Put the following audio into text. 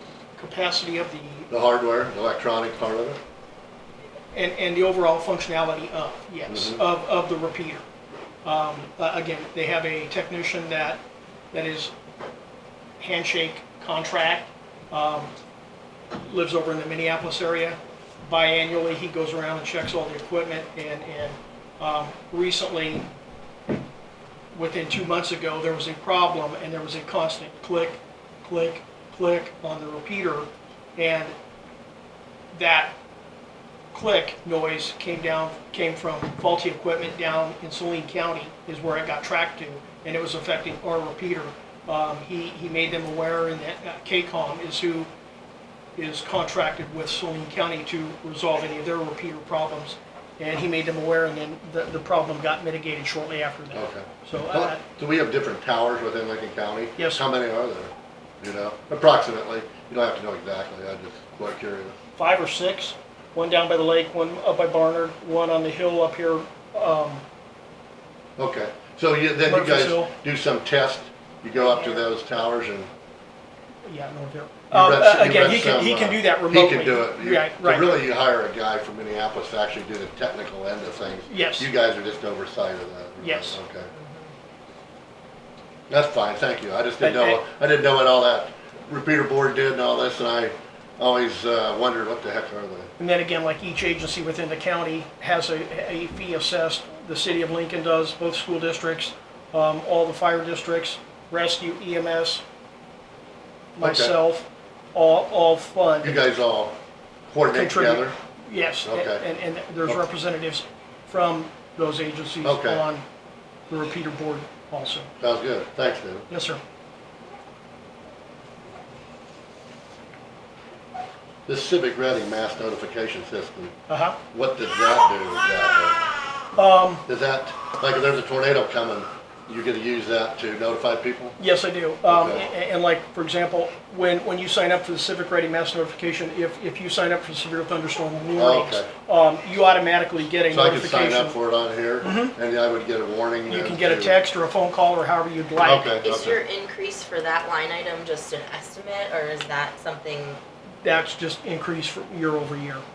capacity of the, The hardware, the electronic part of it? and, and the overall functionality of, yes, Mhm. of, of the repeater. Um, a- Again, they have a technician that, that is handshake contract, um, lives over in the Minneapolis area. Biannually, he goes around and checks all the equipment and, and um, recently, within two months ago, there was a problem and there was a constant click, click, click on the repeater. And that click noise came down, came from faulty equipment down in Saline County is where it got tracked to, and it was affecting our repeater. Um, he, he made them aware and that uh, KCOM is who is contracted with Saline County to resolve any of their repeater problems. And he made them aware and then the, the problem got mitigated shortly after that. Okay. So, uh, Well, Do we have different towers within Lincoln County? Yes. How many are there? You know, approximately. You don't have to know exactly. I'm just quite curious. five or six, one down by the lake, one up by Barnard, one on the hill up here, um, Okay. So you, then you Murphy's Hill. guys do some test. You go up to those towers and yeah, north here. you Um, rent uh, s- you Again, rent he can, some, he can uh, do that remotely. He can do it. You- Right, so right. Really, you hire a guy from Minneapolis to actually do the technical end of things. Yes. You guys are just oversight of that. really. Yes. Okay. That's fine, thank you. I just didn't But, know, I didn't know what all that repeater board did and all this, and I always uh, wondered what the heck are they? And then again, like each agency within the county has a, a fee assessed, the city of Lincoln does, both school districts, um, all the fire districts, rescue EMS, myself, all, all fund. You guys all coordinate Contribute. together? Yes, and, Okay. and and there's Okay. representatives from those agencies Okay. on the repeater board also. Sounds good, thanks, David. Yes, sir. This civic ready mass notification system, Uh-huh. what does that do Um, exactly? Does that, like if there's a tornado coming, you're gonna use that to notify people? Yes, I do. Um, a- Okay. a- and like, for example, when, when you sign up for the Civic Ready Mass Notification, if, if you sign up for severe thunderstorm warnings, um, you automatically get a Oh, So I could sign notification. up Mm-hmm. for it on here, and I would get a warning? You can as get a to- text or a phone call or however you'd like. Okay, Is okay. your increase for that line item just an estimate, or is that something, That's just increased for year over year.